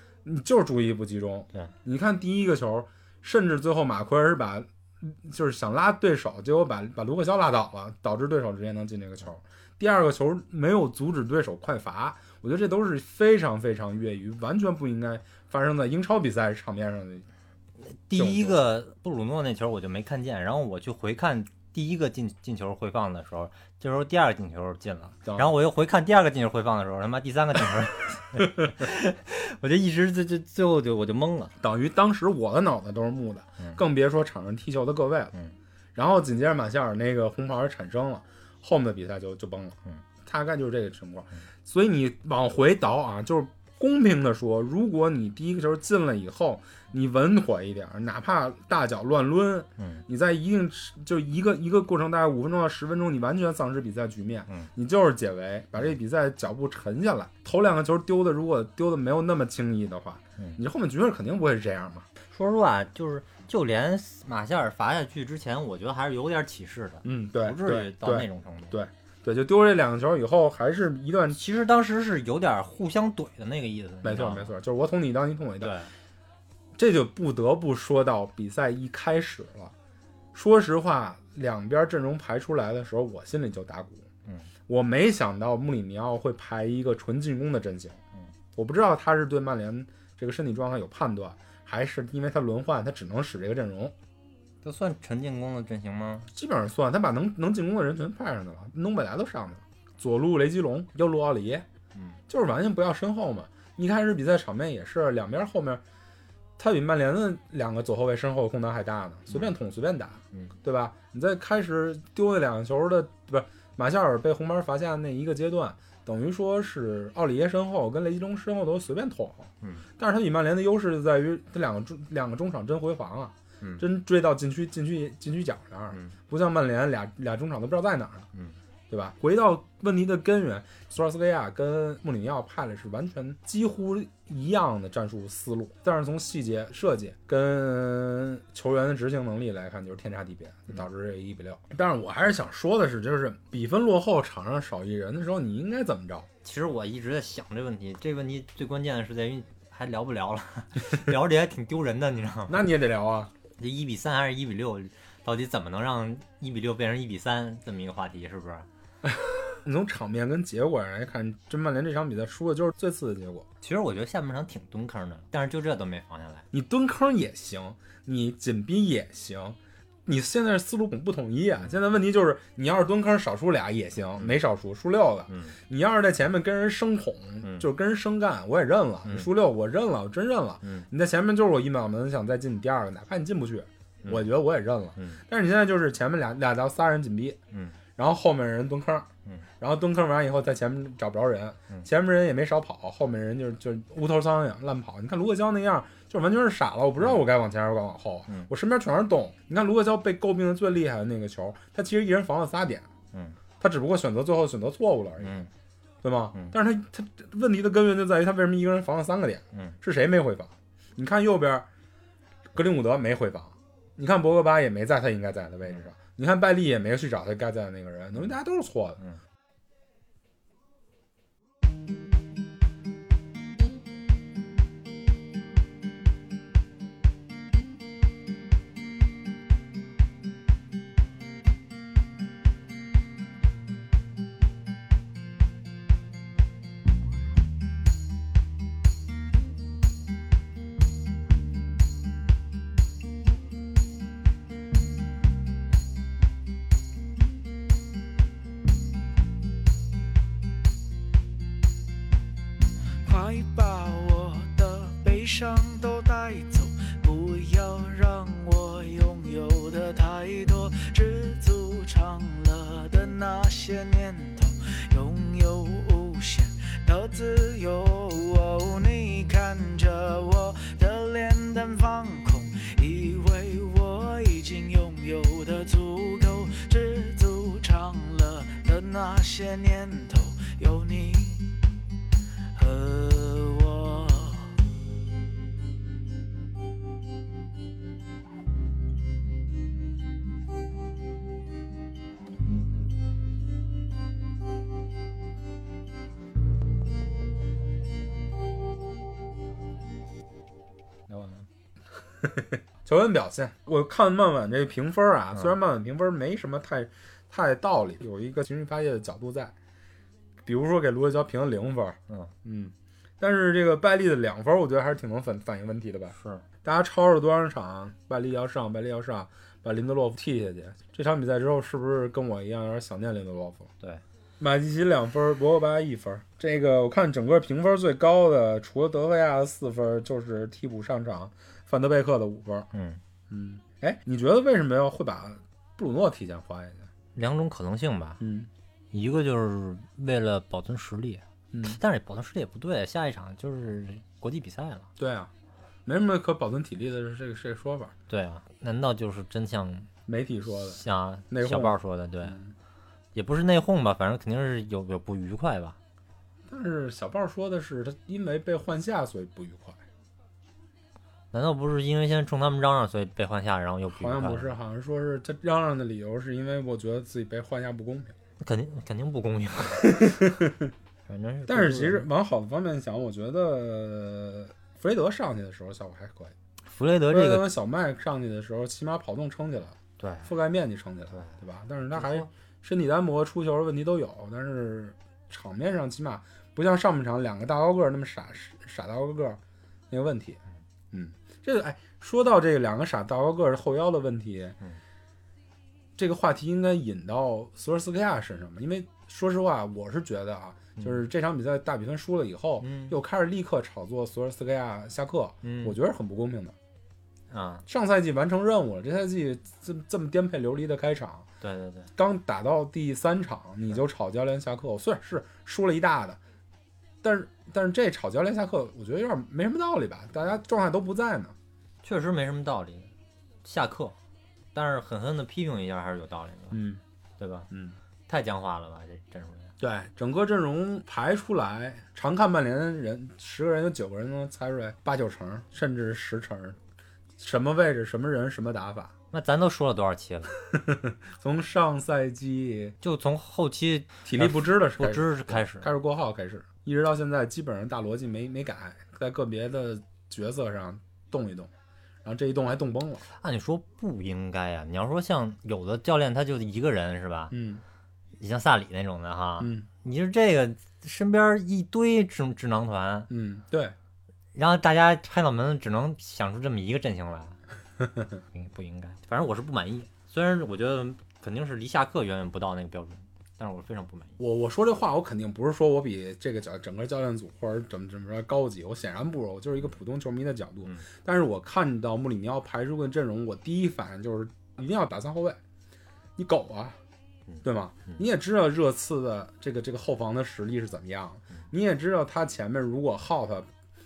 你就是注意力不集中。对，你看第一个球，甚至最后马奎尔是把就是想拉对手，结果把把卢克肖拉倒了，导致对手直接能进这个球。第二个球没有阻止对手快罚，我觉得这都是非常非常越于，完全不应该发生在英超比赛场面上的。第这种一球个布鲁诺那球我就没看见，然后我去回看第一个进进球回放的时候，这时候第二个进球进了，懂然后我又回看第二个进球回放的时候，他妈第三个进球， 我就一时这这最后就我就懵了，等于当时我的脑袋都是木的，嗯更别说场上踢球的各位了。嗯然后紧接着马夏尔那个红牌产生了，后面的比赛就就崩了。嗯大概就是这个情况。所以你往回倒啊，就是公平的说，如果你第一个球进了以后，你稳妥一点，哪怕大脚乱抡，嗯你在一定时就一个一个过程大概五分钟到十分钟，你完全丧失比赛局面，嗯你就是解围，把这比赛脚步沉下来。头两个球丢的，如果丢的没有那么轻易的话，嗯你后面局势肯定不会是这样嘛。说实话，就是就连马夏尔罚下去之前，我觉得还是有点启示的，嗯，对，不至于对到那对种程度。对对，就丢这两个球以后，还是一段。其实当时是有点互相怼的那个意思，没你知错，道吗没，错，就是我捅你一刀，你捅我一刀，对，这就不得不说到比赛一开始了。说实话，两边阵容排出来的时候，我心里就打鼓。嗯，我没想到穆里尼奥会排一个纯进攻的阵型。嗯，我不知道他是对曼联这个身体状态有判断，还是因为他轮换，他只能使这个阵容。这算纯进攻的阵型吗？基本上算他把能能进攻的人全派上去了，弄贝莱都上去了，左路雷吉隆，右路奥里耶，嗯，就是完全不要身后嘛。一开始比赛场面也是两边后面，他比曼联的两个左后卫身后的空档还大呢，随便捅随便打，嗯，对吧？你在开始丢那两个球的不是马夏尔被红牌罚下那一个阶段，等于说是奥里耶身后跟雷吉隆身后都随便捅，嗯，但是他比曼联的优势就在于这两个中两个中场真回防啊，嗯真追到禁区禁区禁区角那儿，嗯不像曼联俩俩中场都不知道在哪儿呢，嗯，对吧？回到问题的根源，索尔斯克亚跟穆里尼奥派的是完全几乎一样的战术思路，但是从细节设计跟球员的执行能力来看，就是天差地别，就导致这一比六。但是我还是想说的是，就是比分落后，场上少一人的时候，你应该怎么着？其实我一直在想这问题，这问题最关键的是在于还聊不聊了， 聊着也挺丢人的，你知道吗？那你也得聊啊。这一比三还是一比六，到底怎么能让一比六变成一比三这么一个话题，是不是？你从场面跟结果上来看，真曼联这场比赛输的就是最次的结果。其实我觉得下半场挺蹲坑的，但是就这都没防下来。你蹲坑也行，你紧逼也行，你现在思路统不统一啊？现在问题就是，你要是蹲坑少输俩也行，没少输，输六个。嗯你要是在前面跟人生捅，嗯就是跟人生干，我也认了。嗯你输六我认了，我真认了。嗯你在前面就是我一秒门想再进你第二个，哪怕你进不去，嗯我觉得我也认了。嗯但是你现在就是前面俩俩到仨人紧逼，嗯然后后面人蹲坑，嗯，然后蹲坑完以后在前面找不着人，嗯前面人也没少跑，后面人就是就是无头苍蝇乱跑。你看卢克肖那样，就完全是傻了，我不知道我该往前还是该往后啊，嗯我身边全是洞。你看卢克肖被诟病的最厉害的那个球，他其实一人防了仨点，嗯他只不过选择最后选择错误了而已，嗯对吗？嗯但是他他问题的根源就在于他为什么一个人防了三个点？嗯，是谁没回防？你看右边，格林伍德没回防，你看博格巴也没在他应该在的位置嗯上，你看拜利也没去找他该在的那个人，等于大家都是错的。嗯快把我的悲伤都带走，不要让我拥有的太多，知足常乐的那些念头，拥有无限的自由。哦你球员表现，我看曼婉这评分嗯啊，虽然曼婉评分没什么太太道理，有一个情绪发泄的角度在，比如说给卢克肖评了零分，嗯嗯，但是这个拜利的两分，我觉得还是挺能反反映问题的吧。是，大家吵吵多少场，拜利要上，拜利要上，把林德洛夫踢下去。这场比赛之后，是不是跟我一样有点想念林德洛夫？对，马基奇两分，博格巴一分。这个我看整个评分最高的，除了德赫亚的四分，就是替补上场范德贝克的五分。嗯，嗯，哎，你觉得为什么要会把布鲁诺提前换下去？啊两种可能性吧，嗯一个就是为了保存实力，嗯，但是保存实力也不对，下一场就是国际比赛了。对啊，没什么可保存体力的这个这个说法，对啊，难道就是真像媒体说的。像内讧小豹说的，对，嗯也不是内讧吧，反正肯定是有有不愉快吧。但是小豹说的是他因为被换下所以不愉快，难道不是因为现在冲他们嚷嚷，所以被换下，然后又不愉好快？像不是，，好像说是他嚷嚷的理由是因为我觉得自己被换下不公平。肯定肯定不 公平。反正是，但是其实往好的方面想，我觉得弗雷德上去的时候效果还可以，弗雷德弗这雷德个跟小麦上去的时候，起码跑动撑起来了，对覆盖面积撑起来了，对吧？但是他还身体单薄、出球的问题都有，但是场面上起码不像上半场两个大高个儿那么傻傻大高个儿那个问题。嗯，这个哎，说到这两个傻大高个儿后腰的问题，嗯这个话题应该引到索尔斯克亚身上吧？因为说实话，我是觉得啊，就是这场比赛大比分输了以后，嗯又开始立刻炒作索尔斯克亚下课，嗯我觉得很不公平的。啊，上赛季完成任务了，这赛季这么这么颠沛流离的开场，对对对，刚打到第三场你就炒教练下课，虽然是输了一大的，但是但是这炒教练下课，我觉得有点没什么道理吧？大家状态都不在呢。确实没什么道理。下课，但是狠狠的批评一下还是有道理的，嗯对吧？嗯，太僵化了吧，这战术员。对，整个阵容排出来，常看曼联人十个人有九个人能猜出来八九成，甚至十成，什么位置、什么人、什么打法。那咱都说了多少期了？从上赛季就从后期体力不支的时候不开始知是开始，开始过号开始，一直到现在，基本上大逻辑没没改，在个别的角色上动一动，然后这一动还动崩了。按理说不应该啊呀、你要说像有的教练他就一个人是吧？嗯你像萨里那种的哈，嗯你就这个身边一堆智智囊团，嗯，对，然后大家拍脑门只能想出这么一个阵型来， 应不应该？反正我是不满意。虽然我觉得肯定是离下课远远不到那个标准，但是我非常不满意。我我说这话，我肯定不是说我比这个教整个教练组或者怎么怎么着高级，我显然不如，我就是一个普通球迷的角度。嗯但是我看到穆里尼奥排出个阵容，我第一反应就是一定要打三后卫，你狗啊嗯，对吗？嗯你也知道热刺的这个这个后防的实力是怎么样的，你也知道他前面如果耗他，